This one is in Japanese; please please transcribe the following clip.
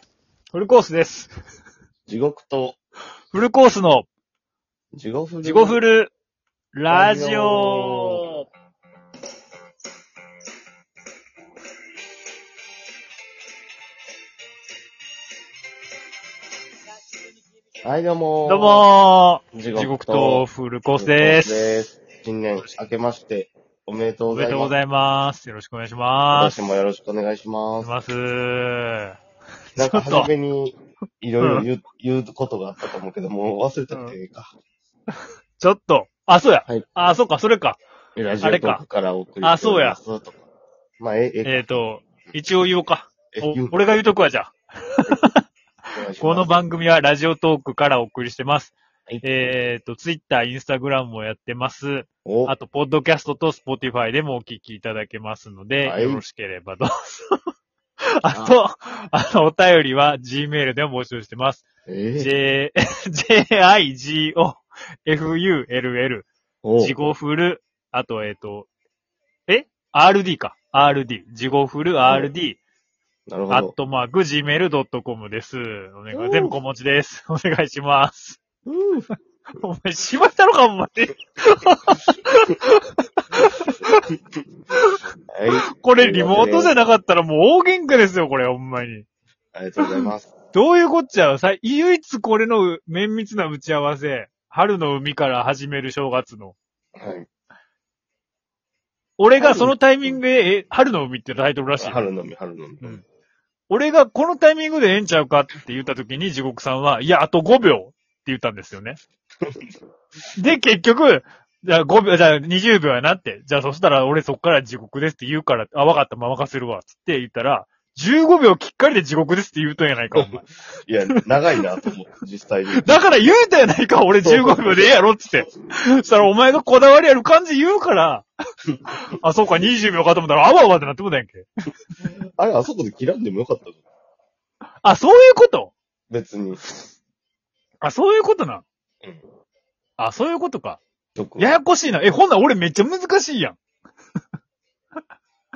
フルコースです。地獄と、フルコースの地獄フル。ジゴフルラジオはい、どうもーどうも地ー地獄獄とと、フルコースです。す。新年明けまして、おめでとうおごめざいでとうまごす。ざいます。よろしくお願いし今ます。年もよろしくお願いしおま願いします。す。なんか、ちょっと初めに、いろいろ言う、言うことがあったと思うけど、もう忘れたっていうか。ちょっと、あ、そうや。はいあ、そうか、それか。ラジオトークからお送りしております。あそうや。とか。まあ、え、え、えっ、と、一応言おうか。え、お言う俺が言うとくわ、じゃあ。お願いしますこの番組はラジオトークからお送りしてます。はいえっ、と、ツイッター、インスタグラムもやってます。おあと、ポッドキャストとスポティファイでもお聞きいただけますので、はいよろしければどうぞ。あと、あの、お便りは Gmail でも募集してます。えー、 J、J-I-G-O、F-U-L-L、おジゴフル、あと、えっ、と、え ?RD か。RD。ジゴフル RD、なるほアッど。トマーク、gmail.com です。お願い、全部小文字です。 お願いします。うんお前、しまったのか、お前。はい。これ、リモートじゃなかったらもう大喧嘩ですよ、これ、ほんまに。ありがとうございます。どういうこっちゃさ、唯一これの綿密な打ち合わせ。春の海から始める正月の。 はい。俺がそのタイミングで、え、春の海ってタイトルらしい。春のみ、春のみ。うん俺がこのタイミングでええんちゃうかって言った時に地獄さんは、いや、あと5秒って言ったんですよね。で、結局、じゃあ5秒、じゃあ20秒やなって。じゃあそしたら俺そっから地獄ですって言うから、あ、わかった、まあ任せるわ、つって言ったら、15秒きっかりで地獄ですって言うとんやないか、お前。いや、長いなと思って、実際に。 だから言うたやないか、俺15秒でええやろっつって。そしたらお前がこだわりある感じ言う から、あ、そうか、20秒かと思ったら、あわあわってなってもたやんけ。あれ、あそこで切らんでもよかったのあ、そういうこと別に。あ、そういうことなんうん。あ、そういうことか。特にややこしいな。え、ほんなら俺めっちゃ難しいやん。